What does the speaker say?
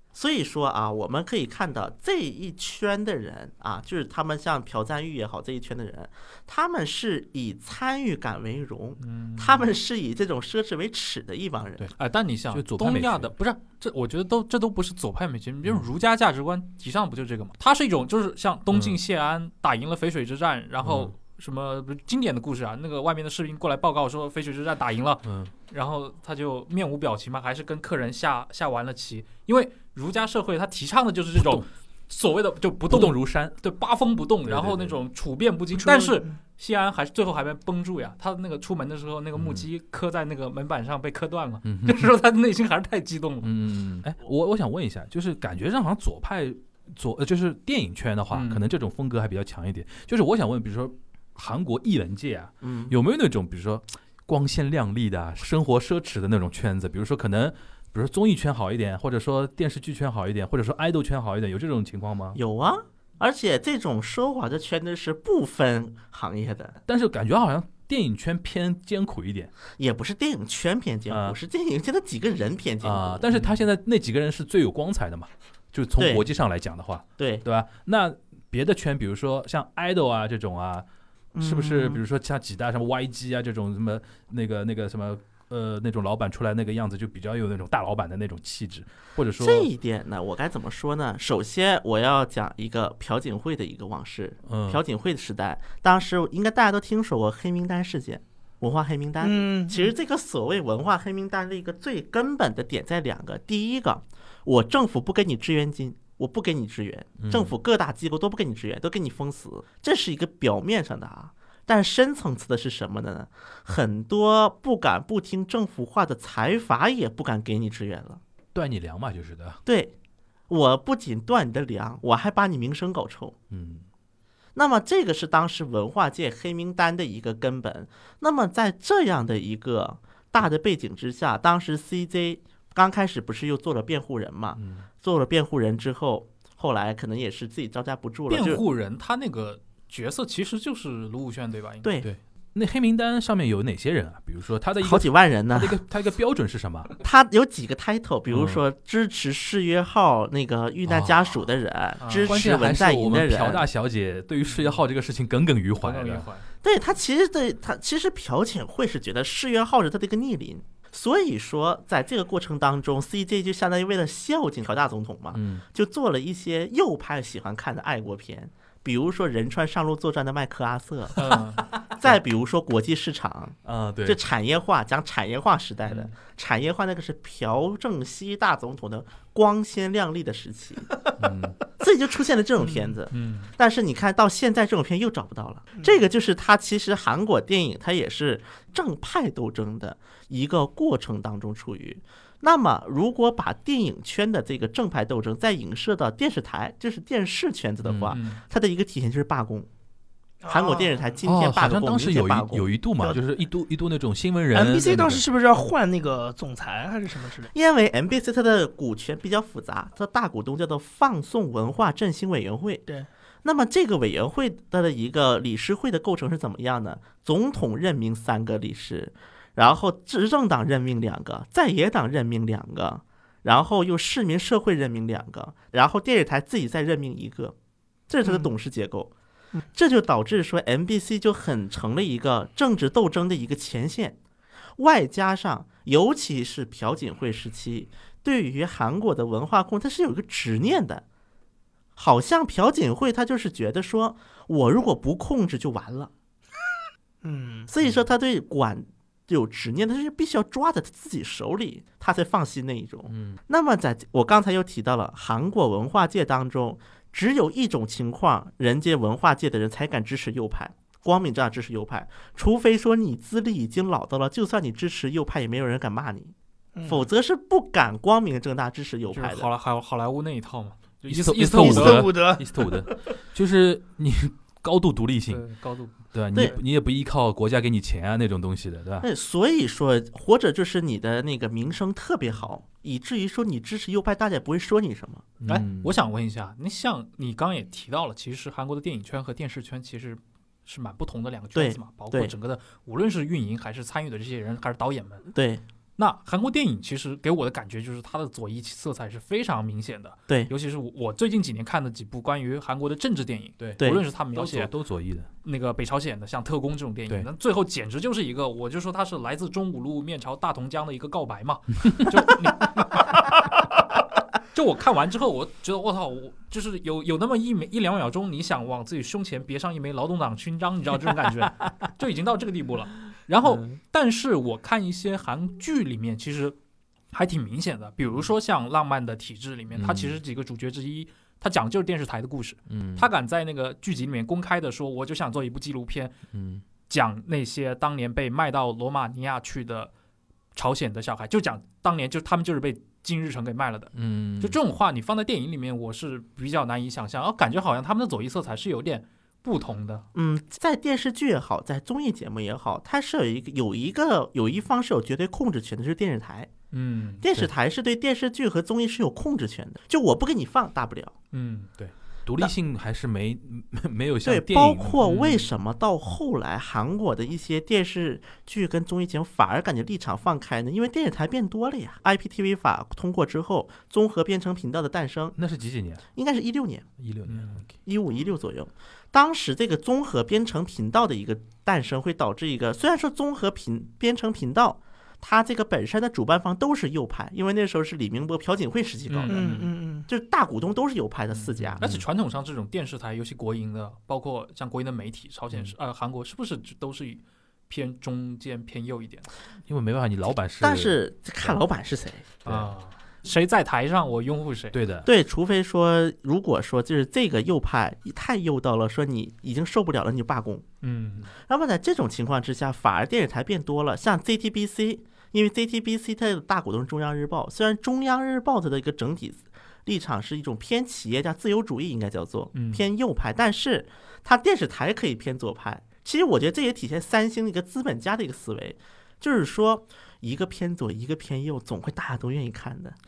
所以说啊，我们可以看到这一圈的人啊，就是他们像朴赞玉也好，这一圈的人，他们是以参与感为荣，嗯，他们是以这种奢侈为耻的一帮人。对哎，但你想就，左派东美亚学嗯的不是啊这，我觉得都这都不是左派美学，比如儒家价值观提倡不就这个吗？它是一种就是像东晋嗯谢安打赢了淝水之战，然后嗯什么不是经典的故事啊，那个外面的士兵过来报告说淝水之战打赢了，嗯，然后他就面无表情嘛，还是跟客人下下完了棋，因为儒家社会它提倡的就是这不种动所谓的就不不动动如山。对八风不动，对然对后对那种处变不惊，出门但是。谢安还是最后还被绷住呀，他那个出门的时候，那个木嗯屐磕在那个门板上被磕断了，嗯哼 这时候他内心还是太激动了。嗯，哎，我我想问一下，就是感觉上好像左派左呃，就是电影圈的话，嗯可能这种风格还比较强一点。就是我想问，比如说韩国艺人界啊，嗯，有没有那种比如说光鲜亮丽的啊、生活奢侈的那种圈子？比如说可能，比如说综艺圈好一点，或者说电视剧圈好一点，或者说爱豆圈好一点，有这种情况吗？有啊，而且这种奢华的圈子是不分行业的，但是感觉好像电影圈偏艰苦一点也不是电影圈偏见，啊不是电影界的几个人偏见啊、但是他现在那几个人是最有光彩的嘛，就从对国际上来讲的话，对，对吧？那别的圈，比如说像 idol 啊这种啊，是不嗯是？比如说像几大什么 YG 啊这种什么那个那个什么呃那种老板出来那个样子，就比较有那种大老板的那种气质，或者说这一点呢，我该怎么说呢？首先，我要讲一个朴槿惠的一个往事。嗯朴槿惠的时代，当时应该大家都听说过黑名单事件，文化黑名单。嗯，其实这个所谓文化黑名单的一个最根本的点在两个，第一个，我政府不给你支援金。我不给你支援，嗯政府各大机构都不给你支援，都给你封死，这是一个表面上的啊。但深层次的是什么呢？很多不敢不听政府话的财阀也不敢给你支援了。断你粮嘛，就是的，对，我不仅断你的粮，我还把你名声搞臭。嗯那么这个是当时文化界黑名单的一个根本。那么在这样的一个大的背景之下，当时 CJ 刚开始不是又做了辩护人嘛？嗯，做了辩护人之后，后来可能也是自己招架不住了，辩就护人他那个角色其实就是卢武铉对吧？应该对对那黑名单上面有哪些人啊？比如说他的一好个几万人他呢的。一个他一个标准是什么？ 他有几个 title，比如嗯说支持世越号那个遇难家属的人，支啊关持键还文是在我寅的们人，朴大小姐对于世越号这个事情耿耿于耿怀耿于的，怀。对他其实对他其实朴槿惠是觉得世越号是他的一个逆鳞，所以说在这个过程当中，CJ 就相当于为了孝敬朴大总统嘛，嗯就做了一些右派喜欢看的爱国片。比如说仁川上路作战的麦克阿瑟，嗯，再比如说国际市场，啊对这，产业化讲产业化时代的嗯产业化，那个是朴正熙大总统的光鲜亮丽的时期， 嗯所以就出现了这种片子。嗯，但是你看到现在这种片又找不到了，这个就是它其实韩国电影它也是正派斗争的一个过程当中处于。那么，如果把电影圈的这个正派斗争再影射到电视台，就是电视圈子的话，嗯它的一个体现就是罢工。韩国电视台今天哦，罢好工，像当时有一有一，一度嘛，对就是一度一度那种新闻人在 NBC 那当边时是不是要换那个总裁还是什么之类的？因为 MBC 它的股权比较复杂，它大股东叫做放送文化振兴委员会。对。那么这个委员会它的一个理事会的构成是怎么样呢？总统任命三个理事，然后执政党任命两个，在野党任命两个，然后又市民社会任命两个，然后电视台自己再任命一个，这是它的嗯董事结构。嗯这就导致说 MBC 就很成了一个政治斗争的一个前线，外加上尤其是朴槿惠时期，对于韩国的文化控它是有一个执念的，好像朴槿惠她就是觉得说，我如果不控制就完了，嗯，所以说她对管有执念，她是必须要抓在她自己手里，她才放心那一种。嗯，那么在我刚才又提到了韩国文化界当中，只有一种情况，人家文化界的人才敢支持右派。光明正大支持右派，除非说你资历已经老到了，就算你支持右派，也没有人敢骂你，嗯否则是不敢光明正大支持右就派是的好。莱好好莱坞那一套嘛，就伊伊斯伊斯伊伍斯德伍德伍德，伊斯特伍德，就是你高度独立性，对高度对吧？你对也不你也不依靠国家给你钱啊那种东西的，对吧？那哎所以说，或者就是你的那个名声特别好，以至于说你支持右派，大家也不会说你什么。哎嗯，我想问一下，那像你刚刚也提到了，其实韩国的电影圈和电视圈其实是蛮不同的两个圈子嘛，包括对整个的，无论是运营还是参与的这些人，还是导演们。对嗯那韩国电影其实给我的感觉就是它的左翼色彩是非常明显的，对尤其是我我最近几年看的几部关于韩国的政治电影，对对无论是他描都左写都左翼的，那个北朝鲜的像特工这种电影对，那最后简直就是一个，我就说它是来自中五路面朝大同江的一个告 白嘛。就你，就我看完之后，我觉得我操，我就是有有那么一秒一两秒钟，你想往自己胸前别上一枚劳动党勋章，你知道这种感觉，就已经到这个地步了。然后，但是我看一些韩剧里面，其实还挺明显的，比如说像《浪漫的体制》里面，它其实几个主角之一，它讲究电视台的故事。嗯，他敢在那个剧集里面公开的说，我就想做一部纪录片，嗯讲那些当年被卖到罗马尼亚去的朝鲜的小孩，就讲当年就他们就是被金日成给卖了的。嗯，就这种话，你放在电影里面，我是比较难以想象，哦，感觉好像他们的左翼色彩是有点不同的。嗯，在电视剧也好，在综艺节目也好，它是有一个有一个有一方是有绝对控制权的，就是电视台。嗯电视台是对电视剧和综艺是有控制权的，就我不给你放，大不了。嗯，独立性还是没没有像对，电包影括嗯为什么到后来韩国的一些电视剧跟综艺节目反而感觉立场放开呢？因为电视台变多了呀。IPTV 法通过之后，综合编程频道的诞生，那是几几年？应该是一六年。一六年嗯，OK，一五一六左右，当时这个综合编程频道的一个诞生，会导致一个虽然说综合频编程频道，它这个本身的主办方都是右派，因为那时候是李明博、朴槿惠时期搞的，嗯嗯就是大股东都是右派的四家。而嗯且嗯传统上这种电视台，尤其国营的，包括像国营的媒体，朝鲜嗯是、呃韩国是不是都是偏中间偏右一点因为没办法，你老板是，但是看老板是谁，对啊？谁在台上，我拥护谁。对的，对，除非说如果说就是这个右派太右到了，说你已经受不了了，你就罢工。嗯那么在这种情况之下，反而电视台变多了，像 ZTBC，因为 ZTBC 它的大股东是中央日报，虽然中央日报它的一个整体立场是一种偏企业家自由主义，应该叫做嗯偏右派，但是它电视台可以偏左派。其实我觉得这也体现三星的一个资本家的一个思维，就是说一个偏左，一个偏右，总会大家都愿意看的。